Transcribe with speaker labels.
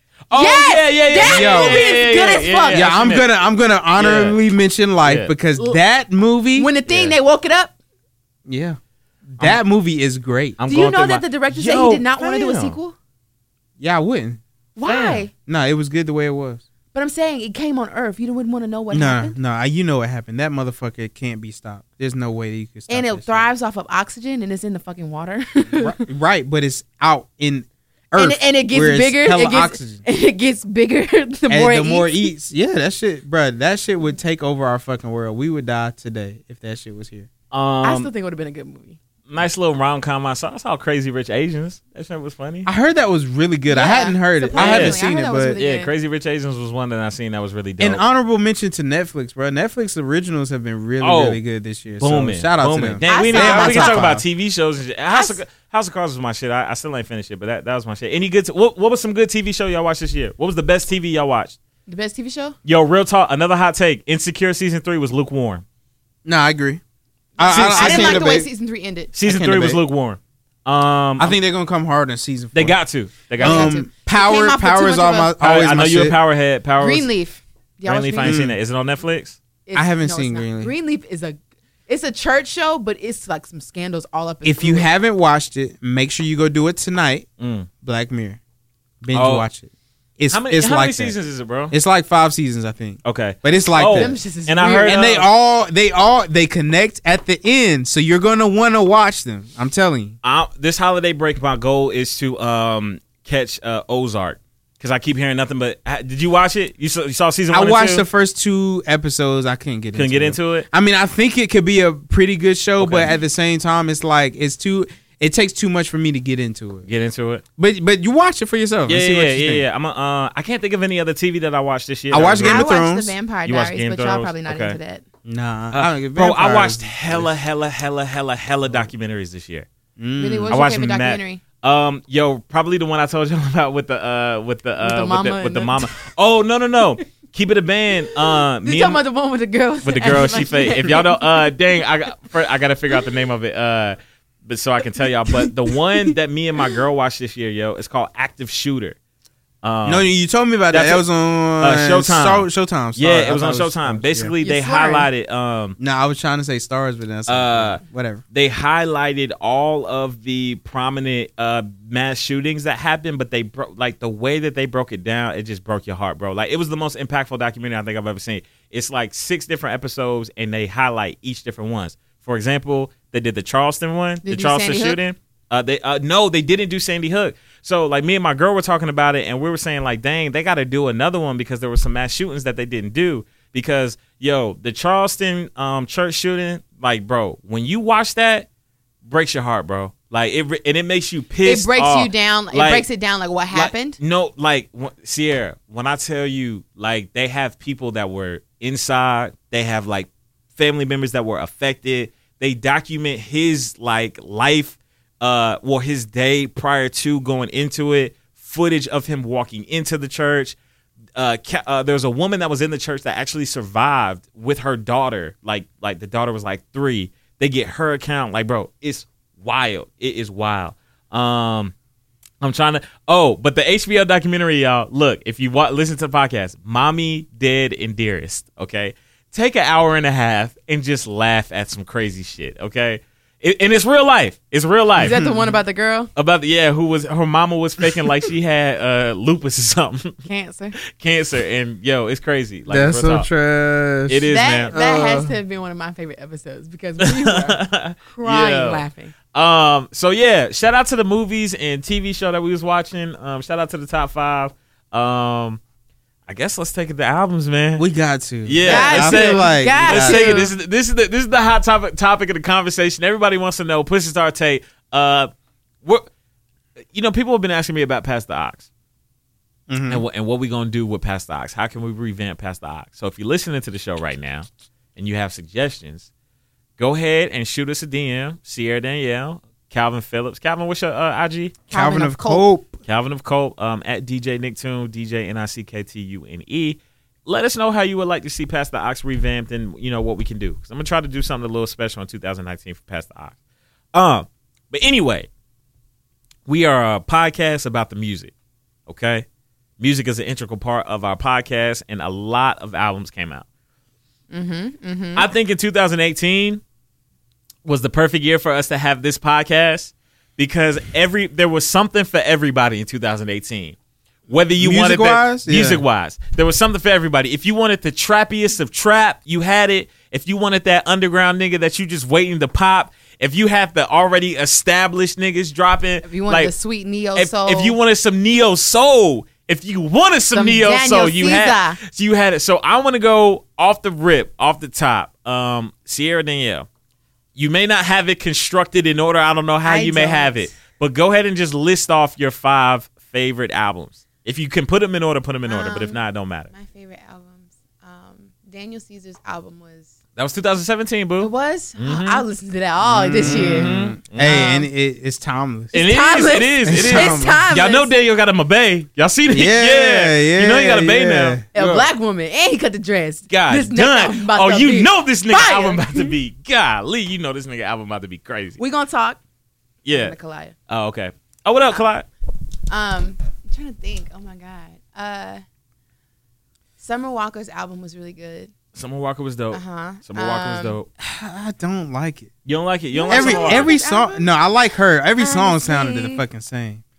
Speaker 1: Oh
Speaker 2: Yes!
Speaker 1: yeah, yeah, yeah.
Speaker 2: That
Speaker 1: yeah,
Speaker 2: movie is good as fuck.
Speaker 1: Yeah,
Speaker 3: Yeah,
Speaker 1: I've
Speaker 3: I'm
Speaker 1: seen
Speaker 3: gonna
Speaker 1: it.
Speaker 3: I'm gonna honorably mention Life
Speaker 1: Yeah.
Speaker 3: because
Speaker 2: L-
Speaker 3: that movie
Speaker 2: when the thing
Speaker 1: Yeah.
Speaker 2: they woke it up?
Speaker 3: yeah that movie is great.
Speaker 1: I'm
Speaker 2: Do you
Speaker 1: going
Speaker 2: know
Speaker 1: through
Speaker 2: that
Speaker 1: my-
Speaker 2: the director said
Speaker 1: Yo,
Speaker 2: he did not want to do a
Speaker 1: fam.
Speaker 2: sequel?
Speaker 3: yeah, I wouldn't.
Speaker 2: Why?
Speaker 3: No, it was good the way it was.
Speaker 2: But I'm saying it came on Earth. You wouldn't want to know what
Speaker 3: no,
Speaker 2: happened.
Speaker 3: no, I- you know what happened. That motherfucker can't be stopped. There's no way that you can stop.
Speaker 2: And
Speaker 3: that
Speaker 2: it
Speaker 3: shit.
Speaker 2: thrives off of oxygen and it's in the fucking water.
Speaker 3: Ri- right, but it's out in Earth,
Speaker 2: and, it, and it gets
Speaker 3: where it's
Speaker 2: bigger.
Speaker 3: hella
Speaker 2: It gets,
Speaker 3: oxygen.
Speaker 2: and it gets bigger the
Speaker 3: And
Speaker 2: more
Speaker 3: the
Speaker 2: it
Speaker 3: more it
Speaker 2: eats.
Speaker 3: eats, yeah, that shit, bruh, That shit would take over our fucking world. We would die today if that shit was here.
Speaker 1: Um,
Speaker 2: I still think it would have been a good movie.
Speaker 1: nice little rom com I saw. I saw Crazy Rich Asians. That shit was funny.
Speaker 2: Oh,
Speaker 3: I heard that was really good. I
Speaker 2: Yeah,
Speaker 3: hadn't heard it. I
Speaker 1: surprisingly,
Speaker 3: haven't
Speaker 1: I
Speaker 3: seen
Speaker 2: heard
Speaker 3: it,
Speaker 2: that
Speaker 3: but
Speaker 2: was really
Speaker 1: yeah,
Speaker 2: good.
Speaker 1: Crazy Rich Asians was one that I seen that was really dope.
Speaker 3: an honorable mention to Netflix, bruh. Netflix originals have been really,
Speaker 1: Oh,
Speaker 3: really good this year.
Speaker 1: booming.
Speaker 3: so shout out
Speaker 1: booming.
Speaker 3: to them.
Speaker 1: Dang, we,
Speaker 2: I
Speaker 1: didn't-
Speaker 2: saw-
Speaker 1: we can talk
Speaker 3: I
Speaker 1: about
Speaker 3: saw-
Speaker 1: TV shows and shit. House,
Speaker 2: I
Speaker 1: of, House of Cards was my shit. I, I still ain't finished it, but that, that was my shit. Any good? what, what was some good TV show y'all watched this year? What was the best TV y'all watched?
Speaker 2: The best TV show?
Speaker 1: Yo, real talk. Another hot take. Insecure season three was lukewarm.
Speaker 3: No, I agree.
Speaker 1: See, I
Speaker 2: I, didn't
Speaker 3: can't
Speaker 2: like the way
Speaker 3: debate.
Speaker 2: season three ended.
Speaker 1: Season
Speaker 3: I
Speaker 1: three
Speaker 3: can't
Speaker 1: was
Speaker 3: debate.
Speaker 1: lukewarm. Um,
Speaker 3: I think they're gonna come hard in season. Four.
Speaker 1: they got to. They got
Speaker 2: Um,
Speaker 1: to.
Speaker 2: It came
Speaker 3: um power.
Speaker 2: off with too
Speaker 3: Power is
Speaker 2: much
Speaker 3: all
Speaker 2: of
Speaker 3: my.
Speaker 2: a-
Speaker 1: All right,
Speaker 3: Always
Speaker 1: I know
Speaker 3: my
Speaker 1: you're
Speaker 3: shit.
Speaker 1: a powerhead. Power. was-
Speaker 2: Greenleaf. Y'all watch
Speaker 1: Greenleaf. I ain't seen
Speaker 3: Greenleaf?
Speaker 1: that. Is it on Netflix?
Speaker 2: It's-
Speaker 3: I haven't
Speaker 2: it's
Speaker 3: seen
Speaker 2: not.
Speaker 3: Greenleaf.
Speaker 2: Greenleaf is a it's a church show, but it's like some scandals all up. in
Speaker 3: If you
Speaker 2: Greenleaf.
Speaker 3: haven't watched it, make sure you go do it tonight.
Speaker 1: Mm.
Speaker 3: Black Mirror, binge
Speaker 1: Oh.
Speaker 3: watch it. It's
Speaker 1: How many,
Speaker 3: it's
Speaker 1: how
Speaker 3: like
Speaker 1: many
Speaker 3: that.
Speaker 1: seasons is it, bro?
Speaker 3: It's like five seasons, I think.
Speaker 1: okay.
Speaker 3: But it's like
Speaker 1: oh,
Speaker 3: that.
Speaker 2: Them shits is
Speaker 1: and I
Speaker 2: weird.
Speaker 1: heard
Speaker 3: and they
Speaker 1: uh,
Speaker 3: all they all they connect at the end, so you're gonna want to watch them. I'm telling you.
Speaker 1: I, this holiday break, my goal is to um, catch uh, Ozark because I keep hearing nothing but. ha- Did you watch it? You saw, you saw season
Speaker 3: I
Speaker 1: one. and
Speaker 3: watched
Speaker 1: two?
Speaker 3: the first two episodes. I couldn't get
Speaker 1: Couldn't
Speaker 3: into
Speaker 1: get into it.
Speaker 3: I mean, I think it could be a pretty good show,
Speaker 1: Okay.
Speaker 3: but at the same time, it's like it's too. It takes too much for me to get into it.
Speaker 1: Get into it.
Speaker 3: But but you watch it for yourself.
Speaker 1: Yeah,
Speaker 3: and see
Speaker 1: yeah,
Speaker 3: what
Speaker 1: yeah,
Speaker 3: you
Speaker 1: yeah,
Speaker 3: think.
Speaker 1: yeah. I'm. A, uh, I can't think of any other TV that I watched this year.
Speaker 3: I
Speaker 1: that
Speaker 3: watched
Speaker 1: was
Speaker 3: Game
Speaker 2: I
Speaker 3: of
Speaker 1: really-
Speaker 2: watched
Speaker 3: Thrones.
Speaker 2: the Vampire
Speaker 1: You watch
Speaker 2: Diaries,
Speaker 1: Game
Speaker 2: but
Speaker 1: of
Speaker 2: y'all
Speaker 1: Thrones?
Speaker 2: probably not
Speaker 1: Okay.
Speaker 2: into that.
Speaker 3: Nah, I don't,
Speaker 1: Uh, Bro, I
Speaker 3: vampires-
Speaker 1: watched hella, hella, hella, hella, hella documentaries this year.
Speaker 2: Really,
Speaker 1: I
Speaker 2: what's your
Speaker 1: watched
Speaker 2: favorite
Speaker 1: Matt-
Speaker 2: documentary?
Speaker 1: Um, yo, probably the one I told you about with the uh with the uh with the
Speaker 2: mama
Speaker 1: with the,
Speaker 2: and the-
Speaker 1: mama. Oh no no no, keep it a band. Uh,
Speaker 2: You
Speaker 1: me
Speaker 2: talking
Speaker 1: and,
Speaker 2: about the one with the girls?
Speaker 1: with the girl she
Speaker 2: Like,
Speaker 1: fake. If y'all don't, uh, dang, I got fir- I gotta figure out the name of it. Uh, but so I can tell y'all. But the one that me and my girl watched this year, yo, it's called Active Shooter. Um,
Speaker 3: No, you told me about that.
Speaker 1: That's
Speaker 3: That
Speaker 1: a-
Speaker 3: was on
Speaker 1: uh, Showtime.
Speaker 3: Star- Showtime. Stars.
Speaker 1: yeah,
Speaker 3: I
Speaker 1: it was on
Speaker 3: thought
Speaker 1: Showtime.
Speaker 3: Stars,
Speaker 1: Basically,
Speaker 2: You're
Speaker 1: they
Speaker 2: slurring.
Speaker 1: highlighted um
Speaker 3: yeah. Nah, I was trying to say stars, but that's
Speaker 1: Uh,
Speaker 3: whatever.
Speaker 1: they highlighted all of the prominent uh, mass shootings that happened, but they broke like the way that they broke it down. It just broke your heart, bro. Like it was the most impactful documentary I think I've ever seen. It's like six different episodes, and they highlight each different ones. For example, they did the Charleston one, the
Speaker 2: do
Speaker 1: Charleston
Speaker 2: Sandy Hook?
Speaker 1: shooting. Uh, they uh, no, they didn't do Sandy Hook. So like me and my girl were talking about it, and we were saying like, dang, they got to do another one because there were some mass shootings that they didn't do. Because yo, the Charleston um, church shooting, like bro, when you watch that, breaks your heart, bro. Like it, re- and it makes you pissed.
Speaker 2: it breaks
Speaker 1: off.
Speaker 2: you down. It
Speaker 1: Like-
Speaker 2: breaks it down like what
Speaker 1: like-
Speaker 2: happened.
Speaker 1: no, like wh- Sierra, when I tell you, like they have people that were inside, they have like family members that were affected. They document his like life, uh, or his day prior to going into it. Footage of him walking into the church. Uh, ca- uh, there was a woman that was in the church that actually survived with her daughter. Like, like the daughter was like three. They get her account. Like, bro, it's wild. It is wild. Um, I'm trying to. Oh, but the HBO documentary, y'all. Look, if you wa listen to the podcast, "Mommy, Dead, and Dearest." Okay, take an hour and a half and just laugh at some crazy shit. Okay, It- and it's real life. It's real life Hmm.
Speaker 2: Is that the one about the girl
Speaker 1: about the, yeah, who was her mama was faking like she had uh, lupus or something,
Speaker 2: cancer?
Speaker 1: cancer, and yo, it's crazy. Like, real
Speaker 3: that's so
Speaker 1: talk.
Speaker 3: trash.
Speaker 1: It is, man.
Speaker 2: that that
Speaker 3: Uh.
Speaker 2: has to have been one of my favorite episodes because we were crying
Speaker 1: Yeah.
Speaker 2: laughing.
Speaker 1: Um, so yeah, shout out to the movies and TV show that we was watching. Um, shout out to the top five. Um, I guess let's take it to albums, man.
Speaker 3: We got to.
Speaker 1: Yeah,
Speaker 2: Got
Speaker 1: I
Speaker 3: I
Speaker 2: to,
Speaker 1: said,
Speaker 3: feel like
Speaker 2: got
Speaker 1: let's
Speaker 2: to.
Speaker 1: take it. This is this is the this is the hot topic topic of the conversation. Everybody wants to know. Pussy Star Tate. Uh, what? You know, people have been asking me about Past the Ox,
Speaker 3: Mhm.
Speaker 1: and what and what we gonna do with Past the Ox? How can we revamp Past the Ox? So if you're listening to the show right now, and you have suggestions, go ahead and shoot us a DM. Sierra Danielle, Calvin Phillips, Calvin, what's your uh, IG?
Speaker 3: Calvin
Speaker 2: Calvin
Speaker 3: of
Speaker 2: of Cope.
Speaker 3: Cope.
Speaker 1: Calvin of Colt um, at DJ Nicktoon, DJ N I C K T U N E. Let us know how you would like to see Past the Ox revamped and you know what we can do. Because I'm gonna try to do something a little special in 2019 for Past the Ox. Um, but anyway, we are a podcast about the music. Okay, music is an integral part of our podcast, and a lot of albums came out. Mm-hmm, I think in 2018 was the perfect year for us to have this podcast because every there was something for everybody in 2018. Whether you wanted the-
Speaker 3: Music-wise? Yeah.
Speaker 1: music wise, there was something for everybody. If you wanted the trappiest of trap, you had it. If you wanted that underground nigga that you just waiting to pop, if you have the already established niggas dropping,
Speaker 2: If you want the sweet neo
Speaker 1: if,
Speaker 2: soul,
Speaker 1: if you wanted some neo soul, if you wanted some,
Speaker 2: Some
Speaker 1: neo
Speaker 2: Daniel
Speaker 1: soul, you had
Speaker 2: Caesar.
Speaker 1: you had it. So I want to go off the rip, off the top. Um, Sierra Danielle, you may not have it constructed in order. I don't know how
Speaker 2: I
Speaker 1: you may
Speaker 2: don't.
Speaker 1: have it, but go ahead and just list off your five favorite albums. If you can put them in order, put them in order. But if
Speaker 2: Um,
Speaker 1: not, it don't matter.
Speaker 2: my favorite albums, um, Daniel Caesar's album was
Speaker 1: That was 2017, boo.
Speaker 2: it was.
Speaker 1: Mm-hmm.
Speaker 2: I listened to that all this year.
Speaker 3: Mm-hmm. Hey, and it, it's timeless.
Speaker 1: It is,
Speaker 2: timeless.
Speaker 1: It is. It
Speaker 3: It's
Speaker 1: is.
Speaker 3: timeless.
Speaker 2: It's timeless.
Speaker 1: Y'all know Daniel got him a bay. Y'all see that?
Speaker 3: Yeah,
Speaker 1: You know he
Speaker 3: yeah,
Speaker 1: got a bay
Speaker 3: yeah.
Speaker 1: now.
Speaker 2: a black woman and he cut the dress.
Speaker 1: God
Speaker 2: This next album
Speaker 1: done.
Speaker 2: about
Speaker 1: Oh,
Speaker 2: to
Speaker 1: you
Speaker 2: be
Speaker 1: know this nigga
Speaker 2: fire. Mm-hmm.
Speaker 1: album about to be. Golly, you know this nigga album about to be crazy.
Speaker 2: We gonna talk.
Speaker 1: Yeah.
Speaker 2: Nikolaya.
Speaker 1: Oh, okay. Oh, what up, Clyde?
Speaker 2: Um, I'm trying to think. Oh my god. Uh, Summer Walker's album was really good.
Speaker 1: Summer Walker was dope.
Speaker 2: Uh huh.
Speaker 1: Oh, Summer Walker was
Speaker 2: Um,
Speaker 1: dope.
Speaker 3: I don't like it.
Speaker 1: You don't like it. You don't like
Speaker 3: Every
Speaker 1: Summer Walker.
Speaker 3: every
Speaker 2: Walker.
Speaker 3: song. No, I like her. Every song
Speaker 2: Honestly.
Speaker 3: sounded the fucking same.